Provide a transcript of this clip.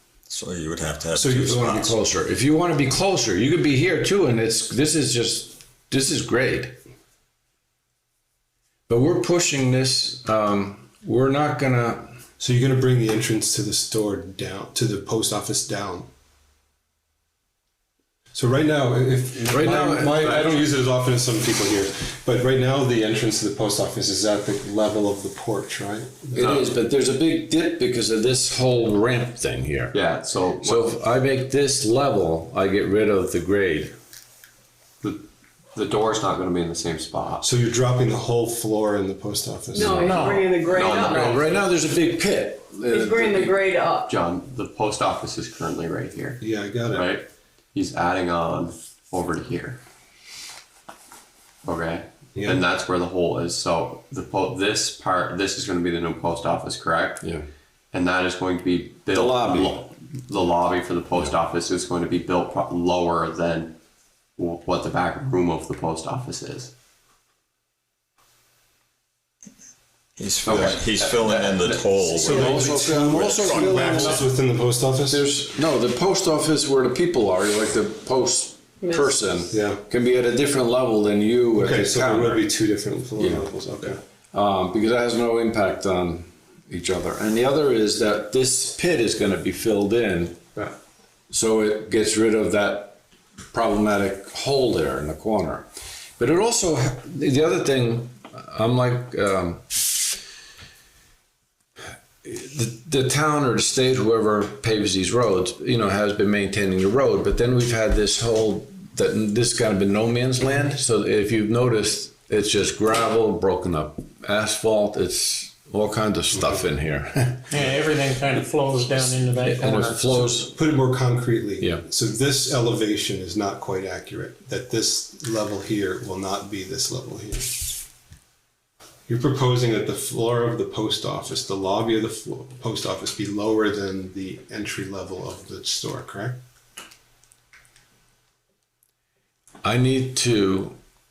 So you would have to have So two you You want to be spots. closer. If you want to be closer, you could be here too. And it's this is just this is great. But we're pushing this. Um, we're not gonna. So you're going to bring the entrance to the store down to the post office down. So right now, if if Right my, now, my, I don't use it as often as some people here, but right now the entrance to the post office is at the level of the porch, right? It is, but there's a big dip because of this whole ramp thing here. Yeah, so, So if I make this level, I get rid of the grade. the, the door's not gonna be in the same spot. So you're dropping the whole floor in the post office. No, he's bringing the grade No, no, Well, up. right now, there's a big pit. Uh, He's bringing the grade up. John, the post office is currently right here, Yeah, I got it. right? He's adding on over to here. Okay? Yeah. And that's where the hole is, so the po, this part, this is gonna be the new post office, correct? Yeah. and that is going to be built. The lobby. the lobby for the post office is going to be built pro- lower than w- what the back room of the post office is. He's filling, Okay. he's filling in the toll. So where- I'm also, I'm also It's on filling backwards up. within the post office. There's, no, the post office where the people are, like the post person, Yeah. can be at a different level than you at okay, the so there would counter. be two different floor Yeah. levels. Okay. Um, because that has no impact on each other. And the other is that this pit is going to be filled in, Right. so it gets rid of that problematic hole there in the corner. But it also, the other thing, I'm like, um, the, the town or the state, whoever paves these roads, you know, has been maintaining the road. But then we've had this whole, that this kind of been no man's land. So if you've noticed, it's just gravel, broken up asphalt, it's all kinds of stuff in here. Yeah, everything kind of flows down into that and it corner. flows, Put it more concretely. Yeah. So this elevation is not quite accurate. That this level here will not be this level here. You're proposing that the floor of the post office, the lobby of the flo post office, be lower than the entry level of the store, correct? I need to,